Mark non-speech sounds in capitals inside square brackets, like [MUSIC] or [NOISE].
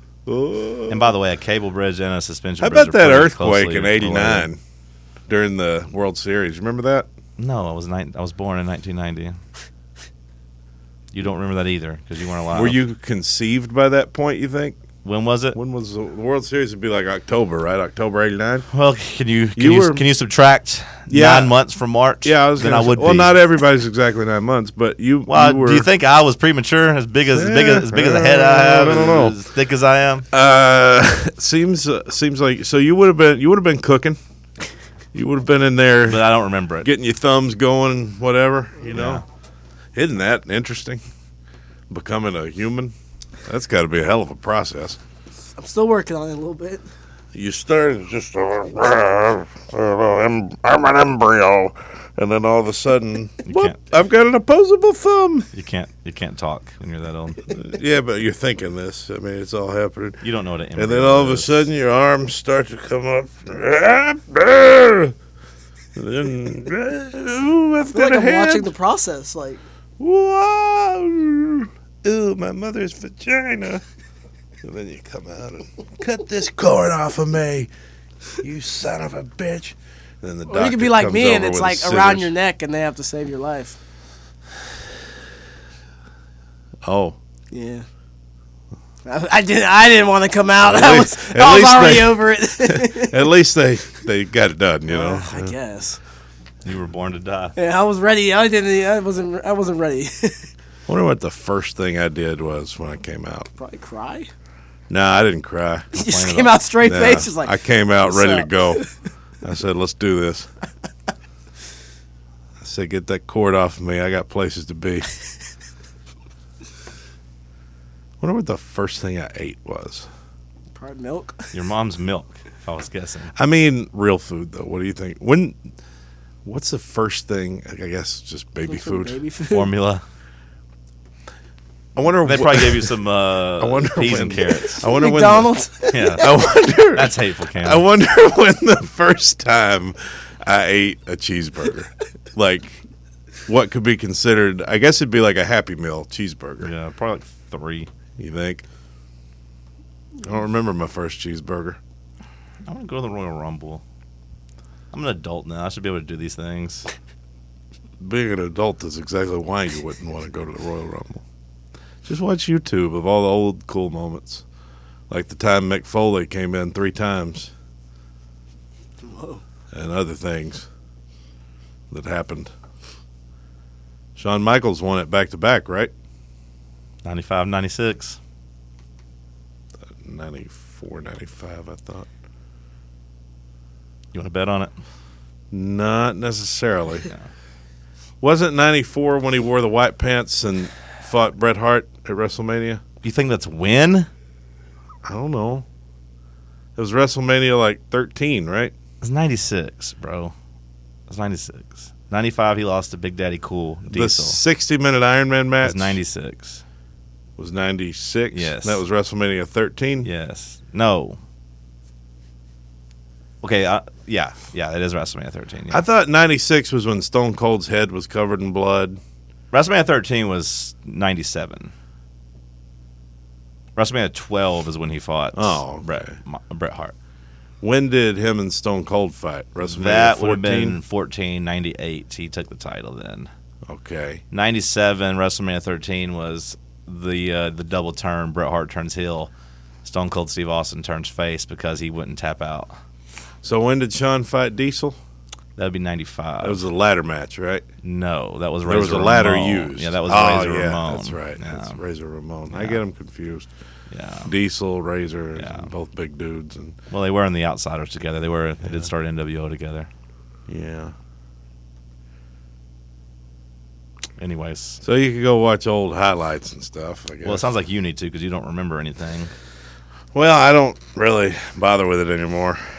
Oh. And by the way, a cable bridge and a suspension. How bridge about are that pretty earthquake closely in related. '89 during the World Series? Remember that? No, I was nine, I was born in 1990. You don't remember that either because you weren't alive. Were you conceived by that point? You think? When was it? When was the the World Series? Would be like October, right? October '89. Well, can you can You you, were- can you subtract Yeah. nine months from March? Yeah, I was. then gonna I would. say- Well, be. not everybody's exactly nine months, but you. Well, you were, do you think I was premature? As big as, as big as, as big as a head I Yeah, have, I don't know. as thick as I am. Uh, [LAUGHS] seems uh, seems like so you would have been you would have been cooking. You would have been in there But I don't remember it. getting your thumbs going, whatever. You know, isn't that interesting? Becoming a human. That's got to be a hell of a process. I'm still working on it a little bit. You start as just a, I'm, I'm an embryo, and then all of a sudden, whoop, can't- I've got an opposable thumb. You can't you can't talk when you're that old. yeah, but you're thinking this. I mean, it's all happening. You don't know what an And then all of a is. sudden, your arms start to come up. And then, ooh, I've I feel got a like I'm watching hand. the process. Like, Whoa! Ooh, my mother's vagina. [LAUGHS] And then you come out and cut this cord off of me, you son of a bitch. And then the or you could be doctor like comes me, and over it's with like scissors. around your neck, and they have to save your life. Oh, Yeah. I, I didn't. I didn't want to come out. At I least- was. at I was least already they- over [LAUGHS] it. at least [LAUGHS] they they got it done, you know. I guess. you were born to die. Yeah, I was ready. I didn't. I wasn't. I wasn't ready. [LAUGHS] I wonder what the first thing I did was when I came out. Probably cry. No, I didn't cry. You just came out straight Nah, face. Just like I came out "What's ready to up?" [LAUGHS] go. I said, "Let's do this." I said, "Get that cord off of me. I got places to [LAUGHS] be." Wonder what the first thing I ate was. Probably milk. [LAUGHS] Your mom's milk, if I was guessing. I mean, real food though. What do you think? When? What's the first thing? I guess just baby food. Baby food. Formula. I wonder. They wh- [LAUGHS] probably gave you some uh, I wonder peas when- and carrots. I wonder McDonald's. Yeah. when. [LAUGHS] I wonder. That's hateful, I Cam. wonder [LAUGHS] when the first time I ate a cheeseburger, like what could be considered. I guess it'd be like a Happy Meal cheeseburger. yeah, probably like three. You think? I don't remember my first cheeseburger. I want to go to the Royal Rumble. I'm an adult now. I should be able to do these things. Being an adult is exactly why you wouldn't want to go to the Royal Rumble. Just watch YouTube of all the old cool moments, like the time Mick Foley came in three times, and other things that happened. Shawn Michaels won it back to back, right? 95, 96. 94, 95, I thought. You want to bet on it? Not necessarily. Wasn't 94 when he wore the white pants and fought Bret Hart at WrestleMania? You think that's win? I don't know. It was WrestleMania like 13, right? It's 96, bro. It's 96. 95, he lost to Big Daddy Cool The Diesel. 60 minute Iron Man match It's 96. was 96. Yes. That was WrestleMania 13. Yes. No. Okay, I, yeah. Yeah, it is WrestleMania 13. yeah. I thought 96 was when Stone Cold's head was covered in blood. WrestleMania 13 was 97. WrestleMania 12 is when he fought Oh, Bret, okay. Ma- Bret Hart. When did him and Stone Cold fight? WrestleMania That would have 14. been 14, 98. He took the title then. Okay. 97 WrestleMania 13 was the uh, the double turn. Bret Hart turns heel. Stone Cold Steve Austin turns face because he wouldn't tap out. So when did Sean fight Diesel? That would be 95. That was the ladder match, right? no, that was Razor There was a ladder Ramon. used. Yeah, that was oh, Razor yeah, Ramon. That's right. Yeah, That's Razor Ramon. I get them confused. yeah. Diesel, Razor, Yeah. and both big dudes, and Well, they were in the Outsiders together. They were. They did start NWO together. yeah. Anyways, So you could go watch old highlights and stuff. I guess. well, it sounds like you need to because you don't remember anything. Well, I don't really bother with it anymore.